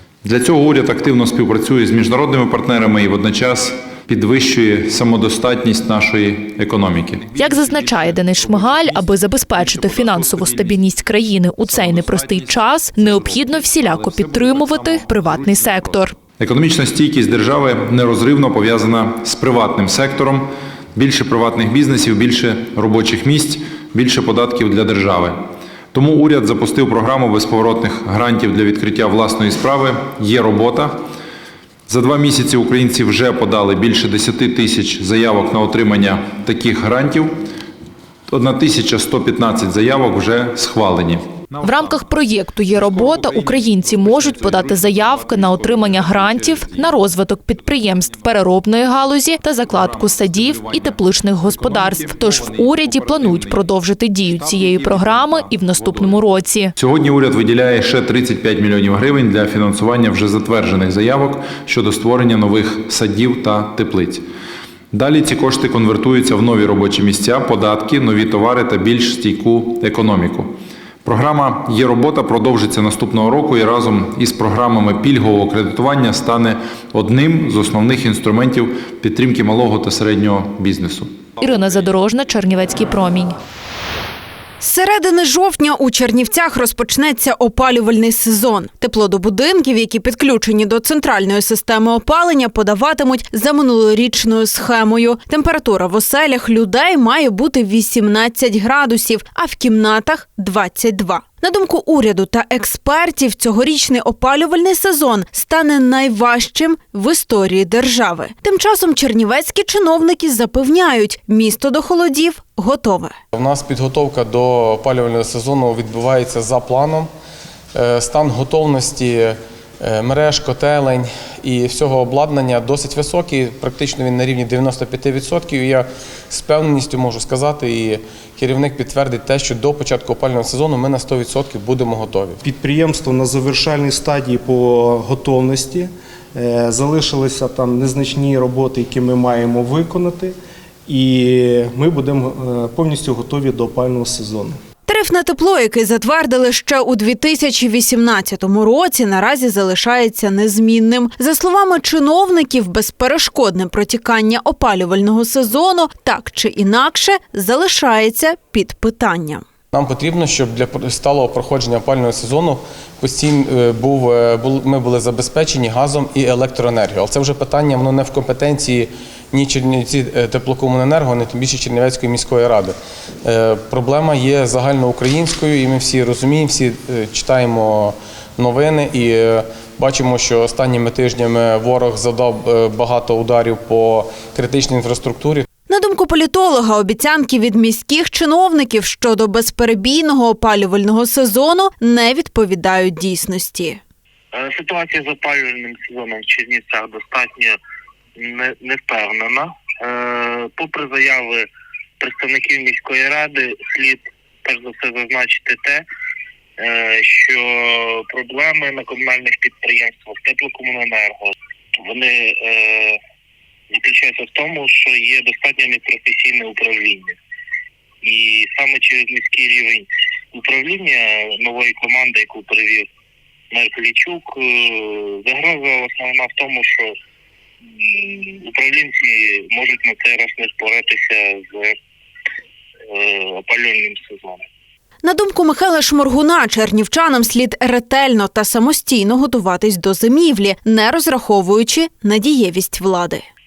Для цього уряд активно співпрацює з міжнародними партнерами і водночас підвищує самодостатність нашої економіки. Як зазначає Денис Шмигаль, аби забезпечити фінансову стабільність країни у цей непростий час, необхідно всіляко підтримувати приватний сектор. Економічна стійкість держави нерозривно пов'язана з приватним сектором. Більше приватних бізнесів, більше робочих місць, більше податків для держави. Тому уряд запустив програму безповоротних грантів для відкриття власної справи. Є робота. За два місяці українці вже подали більше 10 тисяч заявок на отримання таких грантів. 1115 заявок вже схвалені. В рамках проєкту є робота. Українці можуть подати заявки на отримання грантів на розвиток підприємств переробної галузі та закладку садів і тепличних господарств. Тож в уряді планують продовжити дію цієї програми і в наступному році. Сьогодні уряд виділяє ще 35 мільйонів гривень для фінансування вже затверджених заявок щодо створення нових садів та теплиць. Далі ці кошти конвертуються в нові робочі місця, податки, нові товари та більш стійку економіку. Програма «Є робота» продовжиться наступного року і разом із програмами пільгового кредитування стане одним з основних інструментів підтримки малого та середнього бізнесу. Ірина Задорожна, Чернівецький промінь. З середини жовтня у Чернівцях розпочнеться опалювальний сезон. Тепло до будинків, які підключені до центральної системи опалення, подаватимуть за минулорічною схемою. Температура в оселях людей має бути 18 градусів, а в кімнатах 22. На думку уряду та експертів, цьогорічний опалювальний сезон стане найважчим в історії держави. Тим часом чернівецькі чиновники запевняють, місто до холодів готове. У нас підготовка до опалювального сезону відбувається за планом. Е, Стан готовності е, мереж, котелень і всього обладнання досить високий, практично він на рівні 95%. І я з певненістю можу сказати, і керівник підтвердить те, що до початку опалювального сезону ми на 100% будемо готові. Підприємство на завершальній стадії по готовності. Е, Залишилися там незначні роботи, які ми маємо виконати, і ми будемо е, повністю готові до опального сезону. Тариф на тепло, який затвердили ще у 2018 році, наразі залишається незмінним. За словами чиновників, безперешкодне протікання опалювального сезону так чи інакше залишається під питанням. Нам потрібно, щоб для сталого проходження опалювального сезону постійно е, був е, ми були забезпечені газом і електроенергією. Але це вже питання воно не в компетенції ні Чернівці е, теплокомуненерго, ні тим більше Чернівецької міської ради. Е, Проблема є загальноукраїнською, і ми всі розуміємо, всі е, читаємо новини і бачимо, що останніми тижнями ворог завдав е, багато ударів по критичній інфраструктурі. На думку політолога, обіцянки від міських чиновників щодо безперебійного опалювального сезону не відповідають дійсності. Ситуація з опалювальним сезоном в Чернівцях достатньо не- невпевнена. Е, Попри заяви представників міської ради, слід перш за все зазначити те, е, що проблеми на комунальних підприємствах теплокомуненерго вони е, заключаються в тому, що є достатньо непрофесійне управління. І саме через низький рівень управління нової команди, яку привів мер Клічук, е, загроза основна в тому, що м, управлінці можуть на цей раз не впоратися з е, опалювальним сезоном. На думку Михайла Шморгуна, чернівчанам слід ретельно та самостійно готуватись до зимівлі, не розраховуючи на дієвість влади.